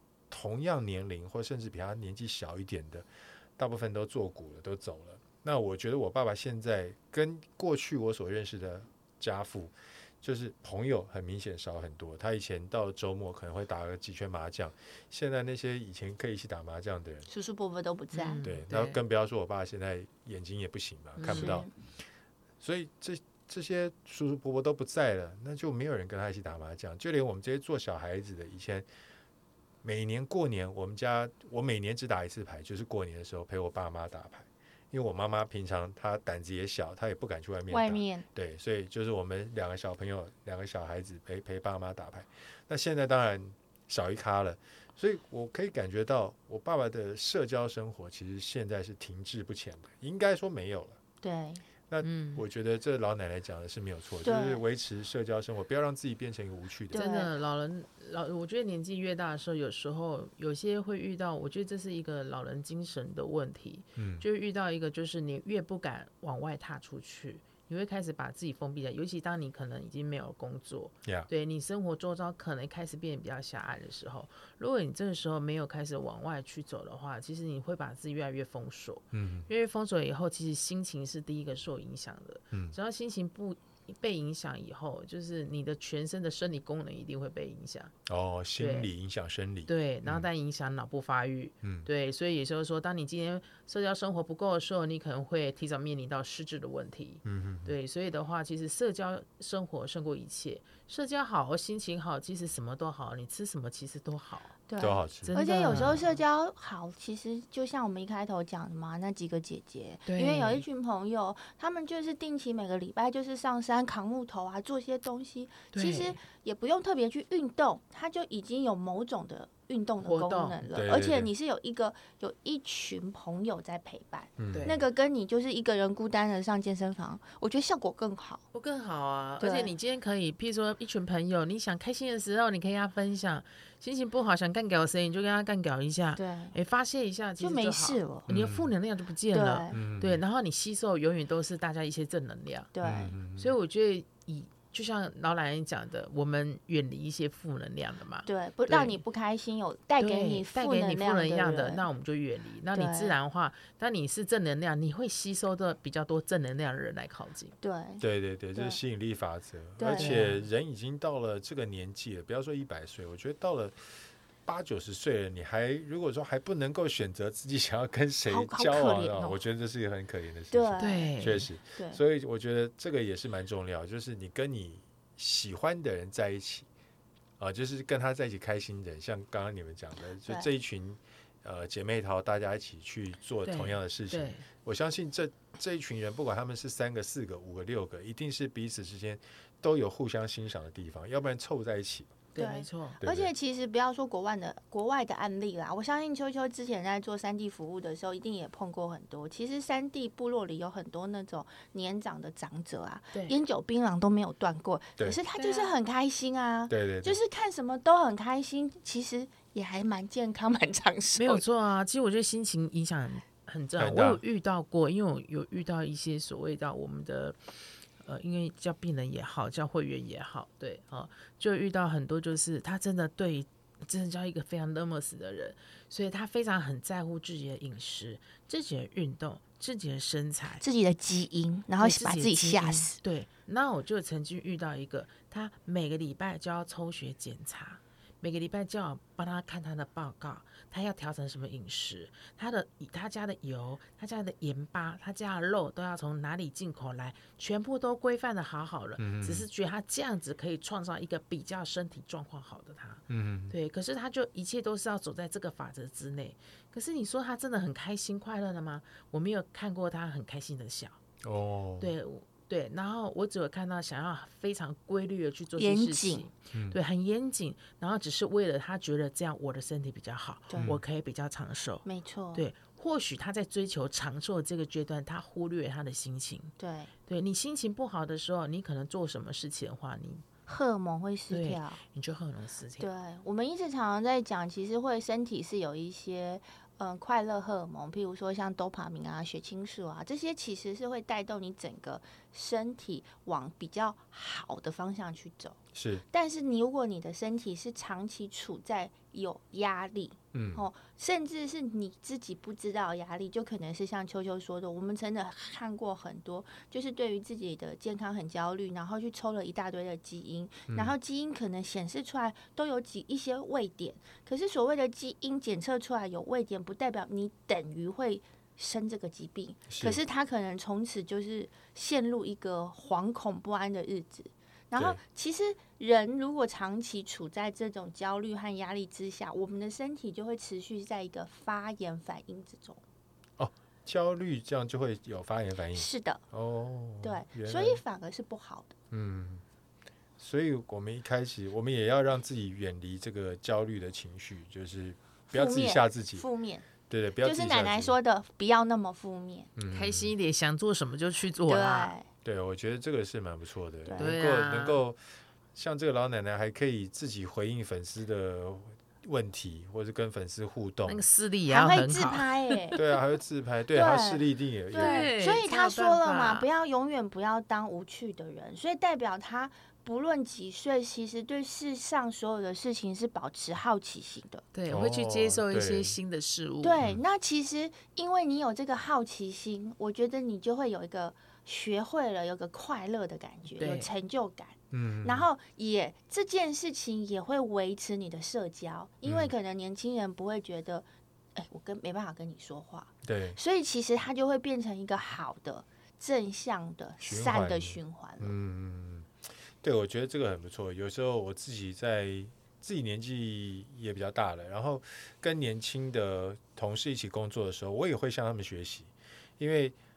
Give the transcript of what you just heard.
同样年龄或甚至比他年纪小一点的，大部分都做股了，都走了。那我觉得我爸爸现在跟过去我所认识的家父，就是朋友很明显少很多。他以前到周末可能会打个几圈麻将，现在那些以前可以一起打麻将的人，叔叔伯伯都不在，嗯对对，那更不要说我爸现在眼睛也不行嘛，看不是到。所以这这些叔叔伯伯都不在了，那就没有人跟他一起打麻将。就连我们这些做小孩子的，以前每年过年，我们家我每年只打一次牌，就是过年的时候陪我爸妈打牌。因为我妈妈平常她胆子也小，她也不敢去外面打。外面对，所以就是我们两个小朋友，两个小孩子陪陪爸妈打牌。那现在当然少一咖了，所以我可以感觉到我爸爸的社交生活其实现在是停滞不前的，应该说没有了。对嗯，我觉得这老奶奶讲的是没有错，就对是维持社交生活，不要让自己变成一个无趣的对人。真的老人老，我觉得年纪越大的时候，有时候有些会遇到，我觉得这是一个老人精神的问题，嗯，就是遇到一个就是你越不敢往外踏出去。你会开始把自己封闭在，尤其当你可能已经没有工作，呀，对你生活周遭可能开始变得比较狭隘的时候，如果你这个时候没有开始往外去走的话，其实你会把自己越来越封锁。嗯，因为封锁以后，其实心情是第一个受影响的。嗯只要心情不被影响以后，就是你的全身的生理功能一定会被影响。哦，对心理影响生理，对，然后再影响脑部发育。嗯对，所以也就是说，当你今天社交生活不够的时候，你可能会提早面临到失智的问题。嗯对，所以的话，其实社交生活胜过一切，社交好，心情好，其实什么都好，你吃什么其实都好。对嗯，都好吃真，的而且有时候社交好，其实就像我们一开头讲的嘛，那几个姐姐，对因为有一群朋友，他们就是定期每个礼拜就是上山扛木头啊，做些东西，对其实也不用特别去运动，它就已经有某种的运动的活功动能对了，而对且对你是有一个有一群朋友在陪伴，嗯，对那个跟你就是一个人孤单的上健身房，我觉得效果更好。不更好啊！而且对你今天可以，譬如说一群朋友，你想开心的时候，你可以跟他分享；心情不好想干屌谁，你就跟他干屌一下，对，哎，发泄一下，其就实没好事，了。你的负能量就不见对了。嗯，对，然后你吸收永远都是大家一些正能量，对，嗯，所以以我觉得以就像老奶奶讲的，我们远离一些负能量的嘛。对，不对让你不开心，有带给对你带给你负量能量的的，人那我们就远离。那你自对然的话，当你是正能量，你会吸收的比较多正能量的人来靠近。对对对对，这是对吸引力法则，对而且人已经到了这个年纪了，不要说一百岁，我觉得到了。八九十岁了，你还如果说还不能够选择自己想要跟谁好好可交往的怜话，哦我觉得这是一个很可怜的事情。对对，确实，对所以我觉得这个也是蛮重要，就是你跟你喜欢的人在一起，啊、就是跟他在一起开心的人，像刚刚你们讲的，就对这一群呃姐妹淘，大家一起去做对同样的事情对，。我相信这这一群人，不管他们是三个、四个、五个、六个，一定是彼此之间都有互相欣赏的地方，要不然凑在一起，对，对没错，对而不对且其实不要说国外的国外的案例啦，我相信秋秋之前在做山地服务的时候，一定也碰过很多。其实山地部落里有很多那种年长的长者啊，对烟酒槟榔都没有断过，对可是他对就是啊很开心啊，对对对，就是看什么都很开心，其实也还蛮健康、 蛮长寿。没有，错啊。其实我觉得心情影响很很重要。很我大有遇到过，因为我有遇到一些所谓到我们的。呃，因为叫病人也好，叫会员也好，对啊、呃就遇到很多就是他真的对，真的叫一个非常 nervous 的人，所以他非常很在乎自己的饮食、自己的运动、自己的身材，自己的基因，然后对把自自己基吓因死。。对，那我就曾经遇到一个，他每个礼拜就要抽血检查，每个礼拜就要帮他看他的报告，他要调整什么饮食，他的他家的油、他家的盐巴、他家的肉都要从哪里进口来，全部都规范的好好了。只是觉得他这样子可以创造一个比较身体状况好的他。嗯，对，可是他就一切都是要走在这个法则之内。可是你说他真的很开心快乐了吗？我没有看过他很开心的笑。哦，对我对，然后我只有看到想要非常规律的去做这严些事谨情，嗯对，很严谨，然后只是为了他觉得这样我的身体比较好对，哦我可以比较长寿，没错，对，或许他在追求长寿这个阶段，他忽略他的心情。对，对你心情不好的时候，你可能做什么事情的话，你荷尔蒙会失对调。你就很容易失情。对，我们一直常常在讲，其实会身体是有一些嗯快乐荷尔蒙，譬如说像多巴胺啊、血清素啊，这些其实是会带动你整个身体往比较好的方向去走。是，但是你如果你的身体是长期处在有压力，嗯，哦，甚至是你自己不知道压力，就可能是像秋秋说的，我们真的看过很多，就是对于自己的健康很焦虑，然后去抽了一大堆的基因，然后基因可能显示出来都有几一些位点，可是所谓的基因检测出来有位点，不代表你等于会。生这个疾病，可是他可能从此就是陷入一个惶恐不安的日子。然后对，其实人如果长期处在这种焦虑和压力之下，我们的身体就会持续在一个发炎反应之中。焦虑这样就会有发炎反应是的，嗯哦。对，原所来以反而是不好的。嗯，所以我们一开始我们也要让自己远离这个焦虑的情绪，就是不要负自己面吓自己，负面对对，不要就自己是吓奶奶自己，说的，不要那么负面。嗯开心一点，想做什么就去做啦。对，对，我觉得这个是蛮不错的，对能对够、啊能够像这个老奶奶还可以自己回应粉丝的问题，或是跟粉丝互动那，个视力也要还会很自好。 拍诶、对啊，还会自拍，对，对她视力一定也也对所以才他有说办了嘛，法不要永远不要当无趣的人，所以代表他不论几岁，其实对世上所有的事情是保持好奇心的。对，会去接哦受一些对新的事物。对，那其实因为你有这个好奇心，我觉得你就会有一个学会了，有个快乐的感觉，有对成就感。嗯，然后也这件事情也会维持你的社交，因为嗯可能年轻人不会觉得，哎，我跟没办法跟你说话，对，所以其实它就会变成一个好的、正向的、循善的环循环了。嗯，对，我觉得这个很不错。有时候我自己在自己年纪也比较大了，然后跟年轻的同事一起工作的时候，我也会向他们学习，因为